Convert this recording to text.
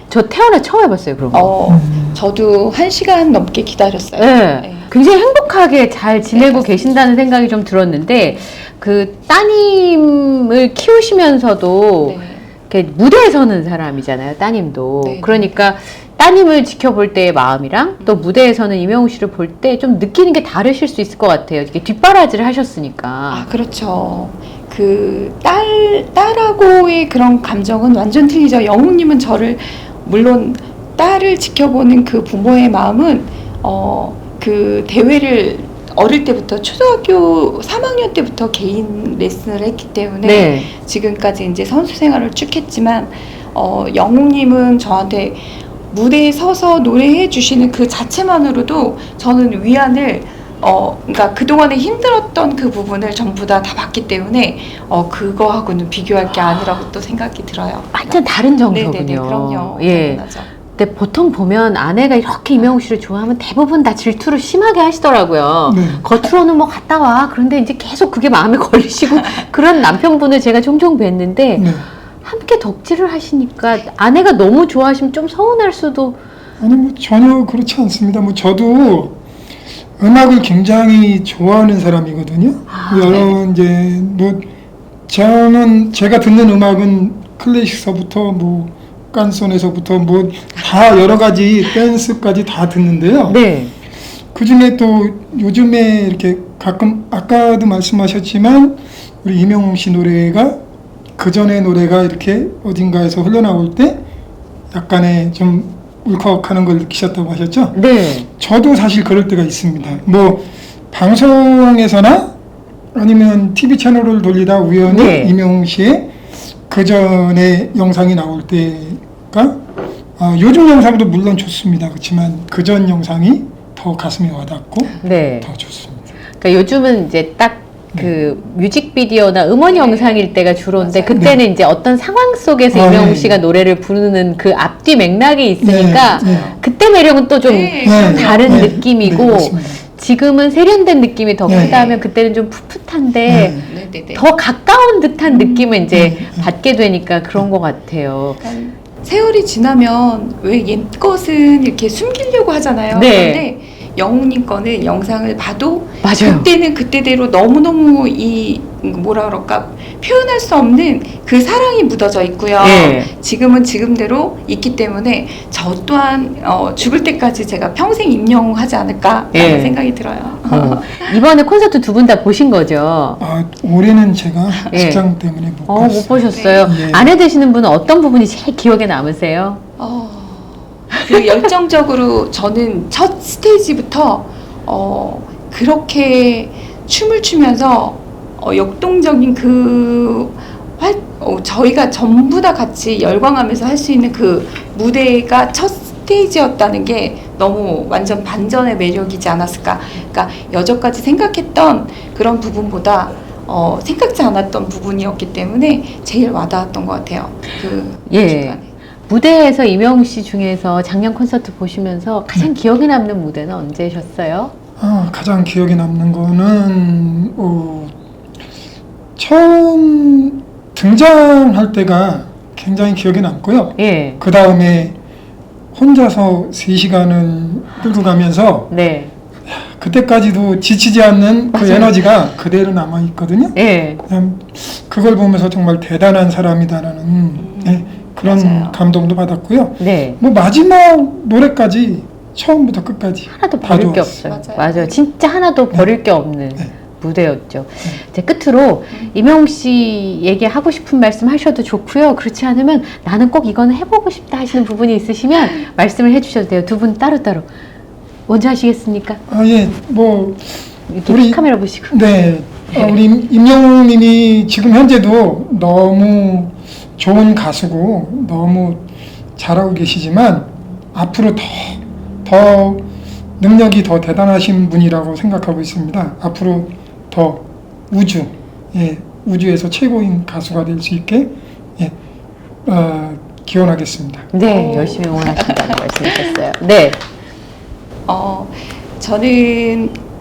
저 태어나 처음 해봤어요 그런 거. 어, 저도 한 시간 넘게 기다렸어요. 네. 네. 굉장히 행복하게 잘 지내고 맞습니다. 계신다는 생각이 좀 들었는데 그 따님을 키우시면서도 네. 이렇게 무대에 서는 사람이잖아요 따님도 네. 그러니까 따님을 지켜볼 때의 마음이랑 또 무대에 서는 이명우 씨를 볼 때 좀 느끼는 게 다르실 수 있을 것 같아요 이게 뒷바라지를 하셨으니까 아, 그렇죠. 그 딸, 딸하고의 그런 감정은 완전 틀리죠. 영웅님은 저를, 물론 딸을 지켜보는 그 부모의 마음은, 어, 그 대회를 어릴 때부터 초등학교 3학년 때부터 개인 레슨을 했기 때문에 네. 지금까지 이제 선수 생활을 쭉 했지만, 어, 영웅님은 저한테 무대에 서서 노래해 주시는 그 자체만으로도 저는 위안을 어, 그러니까 그동안에 힘들었던 그 부분을 전부 다 다 봤기 때문에 어, 그거하고는 비교할 게 아니라고 또 생각이 들어요. 완전 다른 정서군요 네네네, 그럼요. 예. 당연하죠. 근데 보통 보면 아내가 이렇게 이명우 씨를 좋아하면 대부분 다 질투를 심하게 하시더라고요. 네. 겉으로는 뭐 갔다 와. 그런데 이제 계속 그게 마음에 걸리시고 그런 남편분을 제가 종종 뵀는데 네. 함께 덕질을 하시니까 아내가 너무 좋아하시면 좀 서운할 수도 아니 뭐 전혀 그렇지 않습니다. 뭐 저도 음악을 굉장히 좋아하는 사람이거든요. 아, 여러 이제 뭐 저는 제가 듣는 음악은 클래식서부터 뭐 깐손에서부터 뭐 다 여러 가지 댄스까지 다 듣는데요. 네. 그 중에 또 요즘에 이렇게 가끔 아까도 말씀하셨지만 우리 이명웅 씨 노래가 그 전의 노래가 이렇게 어딘가에서 흘러나올 때 약간의 좀 울컥하는 걸 느끼셨다고 하셨죠? 네. 저도 사실 그럴 때가 있습니다. 뭐 방송에서나 아니면 TV 채널을 돌리다 우연히 네. 이명웅 씨의 그 전에 영상이 나올 때가 아, 요즘 영상도 물론 좋습니다. 그렇지만 그 전 영상이 더 가슴에 와닿고 네. 더 좋습니다. 그러니까 요즘은 이제 딱 그 뮤직비디오나 음원 네. 영상일 때가 주로인데 맞아요. 그때는 이제 어떤 상황 속에서 아, 이명우 네. 씨가 노래를 부르는 그 앞뒤 맥락이 있으니까 네, 네. 그때 매력은 또 좀 네, 네, 다른 네, 느낌이고 네, 맞습니다. 지금은 세련된 느낌이 더 네. 크다면 그때는 좀 풋풋한데 네. 더 가까운 듯한 느낌을 이제 네. 받게 되니까 그런 것 같아요. 약간 세월이 지나면 왜 옛것은 이렇게 숨기려고 하잖아요. 네. 그런데 영웅님 거는 영상을 봐도 맞아요. 그때는 그때대로 너무너무 이 뭐라 그럴까 표현할 수 없는 그 사랑이 묻어져 있고요. 네. 지금은 지금대로 있기 때문에 저 또한 어, 죽을 때까지 제가 평생 임영웅하지 않을까라는 네. 생각이 들어요. 어, 이번에 콘서트 두 분 다 보신 거죠? 아, 올해는 제가 예. 직장 때문에 못 어, 갔어요. 못 보셨어요. 네. 아내 되시는 분은 어떤 부분이 제일 기억에 남으세요? 어, 그 열정적으로 저는 첫 스테이지부터 어, 그렇게 춤을 추면서 어, 역동적인 그 활, 어, 저희가 전부 다 같이 열광하면서 할 수 있는 그 무대가 첫 스테이지였다는 게 너무 완전 반전의 매력이지 않았을까. 그러니까 여전까지 생각했던 그런 부분보다 어, 생각지 않았던 부분이었기 때문에 제일 와닿았던 것 같아요. 그 예. 중간에. 무대에서 이명우 씨 중에서 작년 콘서트 보시면서 가장 기억에 남는 무대는 언제셨어요? 아, 가장 기억에 남는 거는 어, 처음 등장할 때가 굉장히 기억에 남고요. 예. 그 다음에 혼자서 3시간을 끌고 가면서 네. 그때까지도 지치지 않는 그 맞아요. 에너지가 그대로 남아 있거든요. 예. 그냥 그걸 보면서 정말 대단한 사람이다라는 네, 그런 음, 맞아요. 감동도 받았고요. 네. 뭐 마지막 노래까지 처음부터 끝까지 하나도 다 버릴 게 좋았어요. 없어요. 맞아요. 맞아요. 진짜 하나도 버릴 게 없는 네. 무대였죠. 이제 끝으로 이명우 씨 얘기하고 싶은 말씀 하셔도 좋고요. 그렇지 않으면 나는 꼭 이거는 해보고 싶다 하시는 부분이 있으시면 말씀을 해주셔도 돼요. 두 분 따로따로. 먼저 하시겠습니까? 아, 예, 뭐, 이렇게 우리- 카메라 보시고. 네. 어, 우리 임영웅 님이 지금 현재도 너무 좋은 가수고 너무 잘하고 계시지만 앞으로 더, 더 능력이 더 대단하신 분이라고 생각하고 있습니다. 앞으로 더 우주, 예, 우주에서 최고인 가수가 될 수 있게, 예, 어, 기원하겠습니다. 네, 오. 열심히 응원하신다고 말씀하셨어요. 네. 어, 저는